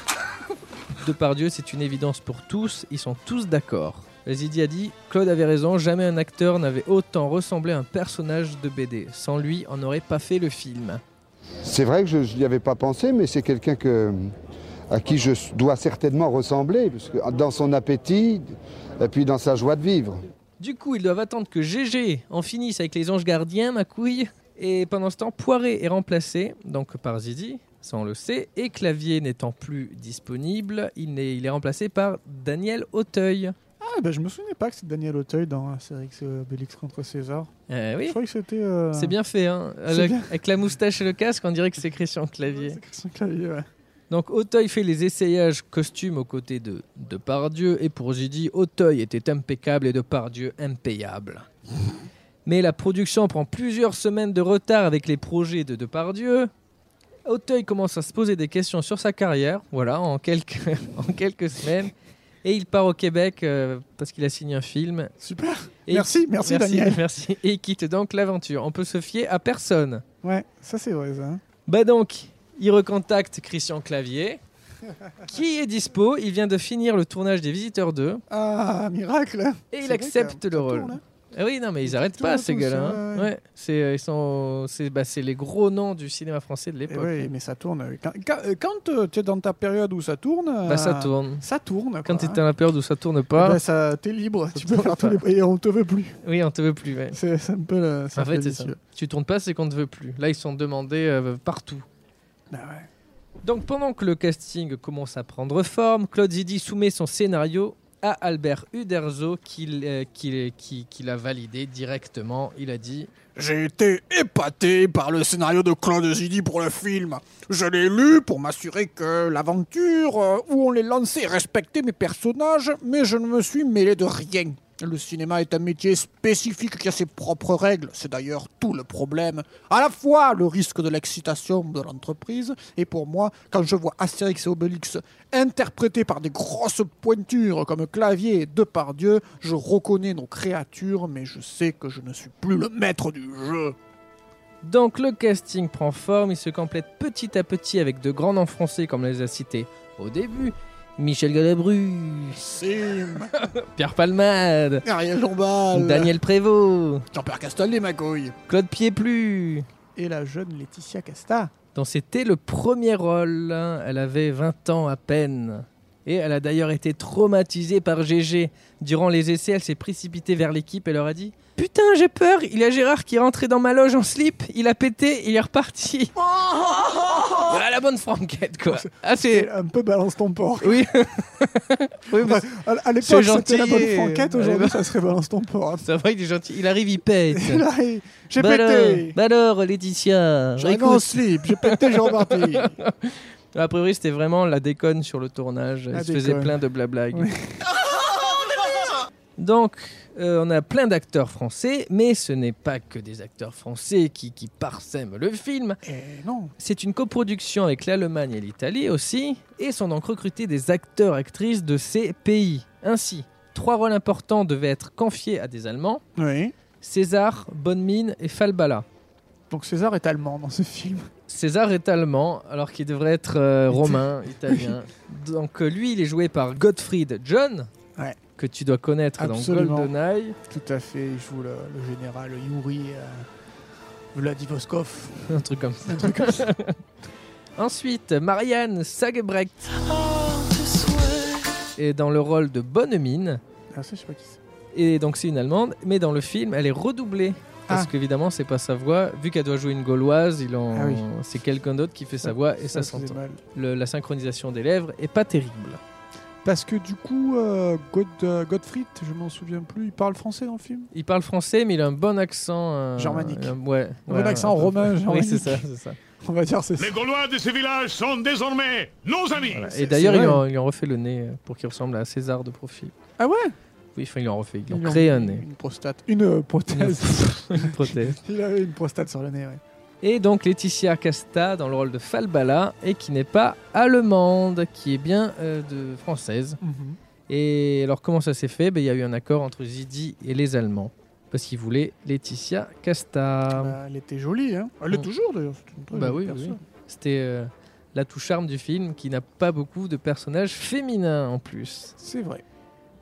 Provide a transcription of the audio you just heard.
Depardieu, c'est une évidence pour tous, ils sont tous d'accord. Zidi a dit Claude avait raison, jamais un acteur n'avait autant ressemblé à un personnage de BD. Sans lui, on n'aurait pas fait le film. C'est vrai que je n'y avais pas pensé, mais c'est quelqu'un que- à qui je dois certainement ressembler, parce que dans son appétit et puis dans sa joie de vivre. Du coup, ils doivent attendre que GG en finisse avec les anges gardiens, ma couille. Et pendant ce temps, Poiré est remplacé donc par Zidi, ça on le sait, et Clavier n'étant plus disponible, il est, il est remplacé par Daniel Auteuil. Ah, ben je me souvenais pas que c'était Daniel Auteuil dans Astérix euh, Obélix contre César. Eh Je oui, croyais que c'était. euh, c'est bien fait, hein. C'est Avec, bien. avec la moustache et le casque, on dirait que c'est Christian Clavier. C'est Christian Clavier, ouais. Donc Auteuil fait les essayages costumes aux côtés de Depardieu et pour Zidi, Auteuil était impeccable et Depardieu impayable. Mais la production prend plusieurs semaines de retard avec les projets de Depardieu. Auteuil commence à se poser des questions sur sa carrière, voilà, en quelques, en quelques semaines. Et il part au Québec euh, parce qu'il a signé un film. Super Et Merci, merci, Daniel Merci. Et il quitte donc l'aventure. On peut se fier à personne. Ouais, ça c'est vrai ça. hein. Bah donc, il recontacte Christian Clavier, qui est dispo. Il vient de finir le tournage des Visiteurs 2 Ah, miracle hein. et il C'est vrai accepte que le ça rôle. tourne, hein. Ah oui, non, mais ils Ils arrêtent tournent pas tous, ces gars-là. hein. ouais. Ouais, c'est euh, ils sont, c'est bah, c'est les gros noms du cinéma français de Eh l'époque. ouais, mais ça tourne. euh, Quand, quand, euh, quand, euh, tu es dans ta période où ça tourne. euh, Bah ça tourne. Ça tourne. Quand quoi, t'es hein. dans la période où ça tourne Eh pas, ben, ça, t'es libre, tu peux tourne faire tous les. Et on te veut plus. oui, on te veut plus. ouais. C'est c'est un peu le. En fait, bah, c'est ça. vicieux. Tu tournes pas, c'est qu'on te veut plus. Là, ils sont demandés euh, partout. Bah ouais. Donc pendant que le casting commence à prendre forme, Claude Zidi soumet son scénario à Albert Uderzo qui, l'- euh, qui l'- qui- qui l'a validé directement. Il a dit J'ai été épaté par le scénario de Claude Zidi pour le film. Je l'ai lu pour m'assurer que l'aventure euh, où on les lançait respectait mes personnages, mais je ne me suis mêlé de rien. Le cinéma est un métier spécifique qui a ses propres règles. C'est d'ailleurs tout le problème. À la fois le risque de l'excitation de l'entreprise, et pour moi, quand je vois Astérix et Obélix interprétés par des grosses pointures comme Clavier et Depardieu, je reconnais nos créatures, mais je sais que je ne suis plus le maître du jeu. Donc le casting prend forme, il se complète petit à petit avec de grands noms français comme on les a cités au début. Michel Galabru, Sim, Pierre Palmade, Ariel Jombal, Daniel Prévost, Jean-Pierre Castel des Magouilles, Claude Piéplu. et la jeune Laetitia Casta. dont c'était le premier rôle. hein, Elle avait 20 ans à peine. Et elle a d'ailleurs été traumatisée par GG. Durant les essais, elle s'est précipitée vers l'équipe et leur a dit Putain, j'ai peur, il y a Gérard qui est rentré dans ma loge en slip, il a pété, il est reparti. voilà la bonne franquette, quoi. Ah, c'est. un peu balance ton porc. Oui. oui mais À, à C'est l'époque, gentil c'était la bonne et- franquette, Ouais, aujourd'hui, ça serait balance ton porc. c'est vrai, il est gentil. Il arrive, il pète. J'ai Bah alors- pété. bah alors, Laetitia. J'arrive en écoute. slip, j'ai pété, j'ai reparti. A priori, c'était vraiment la déconne sur le tournage. La Il se faisait déconne. plein de blablagues. Oui. Donc, euh, on a plein d'acteurs français, mais ce n'est pas que des acteurs français qui, qui parsèment le film. Eh non. C'est une coproduction avec l'Allemagne et l'Italie aussi, et sont donc recrutés des acteurs-actrices de ces pays. Ainsi, trois rôles importants devaient être confiés à des Allemands Oui. César, Bonne Mine et Falbala. Donc César est allemand dans ce film. César est allemand, alors qu'il devrait être euh, romain, italien. Donc euh, lui, il est joué par Gottfried John, Ouais. que tu dois connaître Absolument. dans GoldenEye. Tout à fait, il joue le, le général Yuri euh, Vladivostok. Un truc comme ça. Ensuite, Marianne Sagebrecht est dans le rôle de Bonne Mine. Ah, ça, je sais pas qui c'est. Et donc c'est une Allemande, mais dans le film, elle est redoublée. Parce Ah. qu'évidemment, c'est pas sa voix. Vu qu'elle doit jouer une Gauloise, ils l'ont- Ah oui. c'est quelqu'un d'autre qui fait sa voix et ça, faisait s'entend. mal. Le- La synchronisation des lèvres est pas terrible. Parce que du coup, euh, God, euh, Gottfried, je m'en souviens plus, il parle français dans le film Il parle français, mais il a un bon accent. euh, Germanique. euh, ouais. Un ouais, bon accent peu- romain, Oui, germanique. c'est ça. c'est ça. On va dire c'est ça. Les Gaulois de ce village sont désormais nos amis. C'est- Et d'ailleurs, c'est ils lui vrai. ont- ils lui ont refait le nez euh, pour qu'il ressemble à César de profil. Ah ouais Oui, enfin, ils lui ont refait. Ils lui ont Ils ont créé mis un nez. Une prostate. Une euh, prothèse. Une prothèse. il avait une prostate sur le nez, ouais. Et donc Laetitia Casta dans le rôle de Falbala, et qui n'est pas allemande, qui est bien euh, de française. Mhm. Et alors comment ça s'est fait Ben, Il y a eu un accord entre Zidi et les Allemands, parce qu'ils voulaient Laetitia Casta. Bah, elle était jolie, hein. Elle est Mm. toujours, d'ailleurs. c'est une très Bah jolie oui, personne. oui. C'était euh, la touche charme du film qui n'a pas beaucoup de personnages féminins en plus. C'est vrai.